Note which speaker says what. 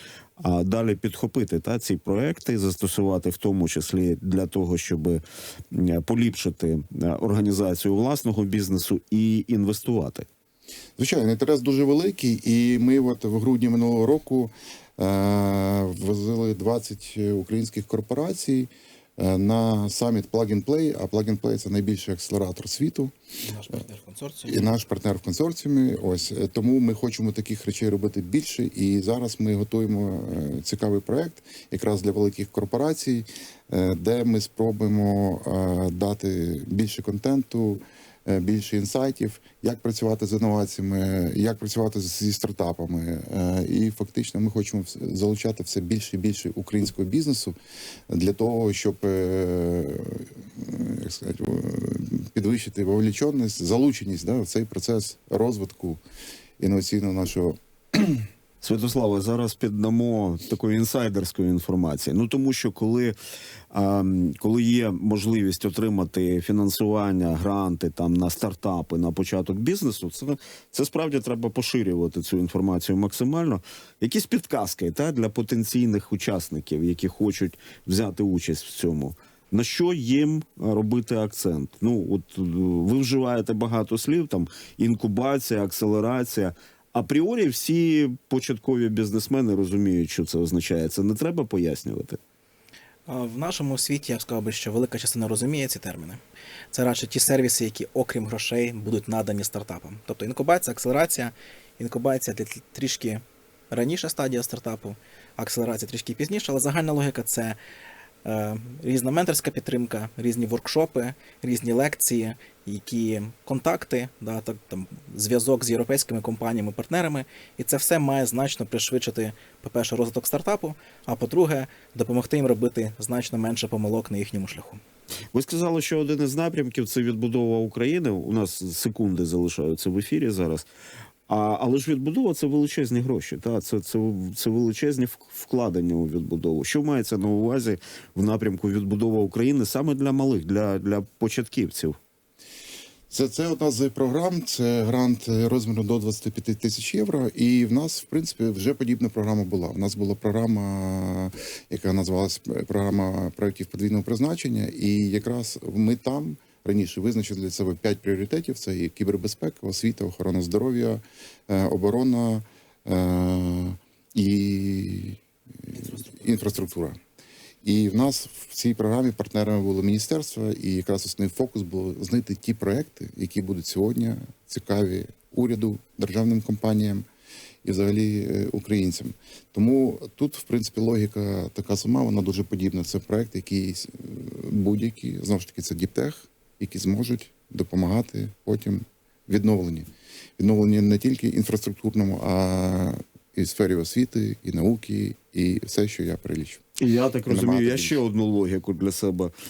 Speaker 1: а, далі підхопити та, ці проекти, застосувати в тому числі для того, щоб поліпшити е, організацію власного бізнесу і інвестувати.
Speaker 2: Звичайно, інтерес дуже великий, і ми от в грудні минулого року е, возили 20 українських корпорацій е, на саміт Plug and Play, а Plug and Play – це найбільший акселератор світу.
Speaker 3: Наш партнер в
Speaker 2: І наш партнер в консорціумі. Ось е, тому ми хочемо таких речей робити більше. І зараз ми готуємо е, цікавий проект якраз для великих корпорацій, е, де ми спробуємо е, дати більше контенту. Е, Більше інсайтів, як працювати з інноваціями, як працювати зі стартапами, Е, і фактично ми хочемо залучати все більше і більше українського бізнесу для того, щоб е, як сказати, підвищити вовліченість, залученість да, в цей процес розвитку інноваційного нашого
Speaker 1: Святославе, зараз піддамо такої інсайдерської інформації. Ну тому що коли, а, коли є можливість отримати фінансування, гранти там на стартапи, на початок бізнесу, це, це справді треба поширювати цю інформацію максимально. Якісь підказки та для потенційних учасників, які хочуть взяти участь в цьому. На що їм робити акцент? Ну, от ви вживаєте багато слів: там інкубація, акселерація. Апріорі всі початкові бізнесмени розуміють, що це означає. Це не треба пояснювати.
Speaker 3: В нашому світі я б сказав би, що велика частина розуміє ці терміни. Це радше ті сервіси, які, окрім грошей, будуть надані стартапам. Тобто інкубація, акселерація, інкубація для трішки раніша стадія стартапу, акселерація трішки пізніше, але загальна логіка це різна менторська підтримка, різні воркшопи, різні лекції, які контакти, да, так, там, зв'язок з європейськими компаніями, партнерами, і це все має значно пришвидшити, по-перше, розвиток стартапу, а по-друге, допомогти їм робити значно менше помилок на їхньому шляху.
Speaker 1: Ви сказали, що один із напрямків це відбудова України. У нас секунди залишаються в ефірі зараз. А, але ж відбудова це величезні гроші. Та? Це, це, це величезні вкладення у відбудову. Що мається на увазі в напрямку відбудова України саме для малих, для, для початківців?
Speaker 2: Це, це одна з програм, це грант розміру до 25 тисяч євро. І в нас, в принципі, вже подібна програма була. У нас була програма, яка називалась програма проєктів подвійного призначення. І якраз ми там раніше визначили для себе п'ять пріоритетів: це і кібербезпека, освіта, охорона здоров'я, е, оборона е, і інфраструктура. І в нас в цій програмі партнерами було міністерство, і якраз основний фокус був знайти ті проекти, які будуть сьогодні цікаві уряду, державним компаніям і взагалі е, українцям. Тому тут, в принципі, логіка така сама, вона дуже подібна. Це проекти, які е, будь-які, знову ж таки, це діптех, які зможуть допомагати потім відновленні. Відновленні не тільки інфраструктурному, а і в сфері освіти, і науки, і все, що я перелічу.
Speaker 1: І я так
Speaker 2: І
Speaker 1: розумію, я ще одну логіку для себе